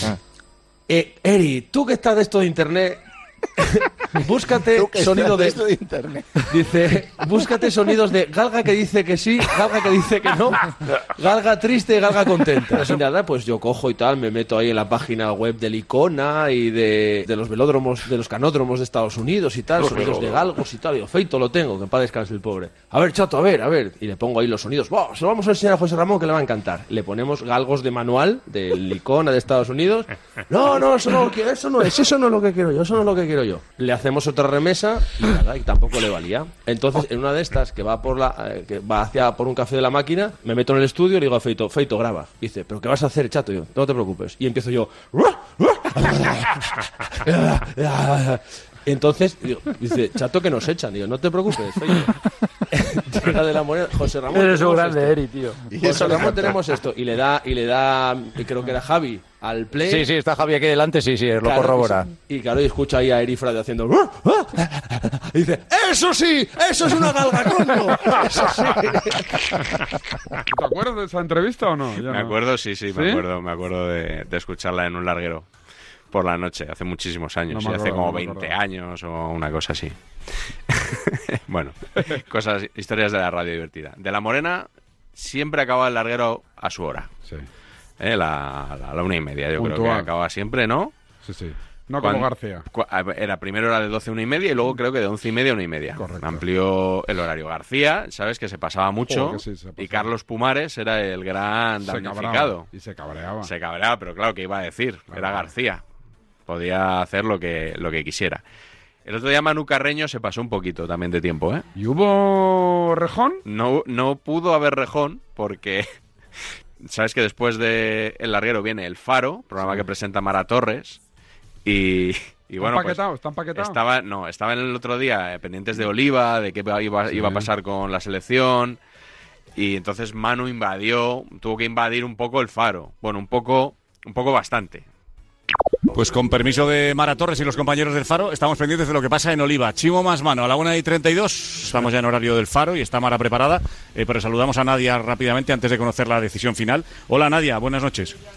Eh, Eri, tú que estás de esto de internet, búscate sonido de... esto de internet. Dice, búscate sonidos de galga que dice que sí, galga que dice que no, galga triste, galga contenta. Y nada, pues yo cojo y tal, me meto ahí en la página web del Icona y de, de los velódromos, de los canódromos de Estados Unidos y tal, sonidos de galgos y tal. Digo, feito, lo tengo, que en paz descanse el pobre. A ver, chato, a ver, a ver. Y le pongo ahí los sonidos. Buah, se lo vamos a enseñar a José Ramón que le va a encantar. Le ponemos galgos de manual del Icona de Estados Unidos. No, no, eso no, lo quiero, eso no es, eso no es lo que quiero yo, eso no es lo que quiero yo. Le hacemos otra remesa y nada, y tampoco le valía. Entonces, en una de estas que va por la eh, que va hacia por un café de la máquina, me meto en el estudio y le digo a Feito, Feito, graba. Y dice, ¿pero qué vas a hacer, chato? Y yo, no te preocupes. Y empiezo yo. "Ruah, ruah". Entonces, digo, dice, chato que nos echan. Digo, no te preocupes, Feito. Tira de la moneda. José Ramón. Eres un tenemos grande, esto. Eri, tío. Y José Ramón tenemos esto. Y le da, y le da, y creo que era Javi, al play. Sí, sí, está Javi aquí delante, sí, sí, lo Claro, corrobora. y- Y claro, y escucha ahí a Eri Frade haciendo. "Ah, ah", y dice: ¡Eso sí! ¡Eso es una galga, coño! ¡Eso sí! ¿Te acuerdas de esa entrevista o no? Ya Me no. acuerdo, sí, sí, me ¿Sí? acuerdo, me acuerdo de, de escucharla en un larguero por la noche, hace muchísimos años, No me y hace acuerdo, como no me 20 acuerdo. años o una cosa así. bueno, cosas, historias de la radio divertida. De la Morena siempre acaba el larguero a su hora. Sí. Eh, la, la, la una y media, yo creo Puntual. que acaba siempre, ¿no? Sí, sí. No como Cuan- García. cua- a- Era primero era de 12 a 1 y media y luego creo que de 11 y media a 1 y media. Correcto. Amplió el horario. García, sabes que se pasaba mucho. Joder, que sí, se y Carlos Pumares era el gran Se damnificado. cabreaba. Y se cabreaba. Se cabreaba, pero claro, que iba a decir? Era García. Podía hacer lo que, lo que quisiera. El otro día Manu Carreño se pasó un poquito también de tiempo, ¿eh? ¿Y hubo rejón? No, no pudo haber rejón porque... Sabes que después de El Larguero viene El Faro, programa que presenta Mara Torres. Y, y bueno, pues, está empaquetado, está empaquetado. estaba, no, estaba en el otro día eh, pendientes de Oliva, de qué iba, iba- iba a pasar con la selección. Y entonces Manu invadió, tuvo que invadir un poco el faro. Bueno, un poco, un poco bastante. Pues con permiso de Mara Torres y los compañeros del Faro, estamos pendientes de lo que pasa en Oliva. Chimo más mano, a la 1 y 32, estamos ya en horario del Faro y está Mara preparada, eh, pero saludamos a Nadia rápidamente antes de conocer la decisión final. Hola Nadia, buenas noches.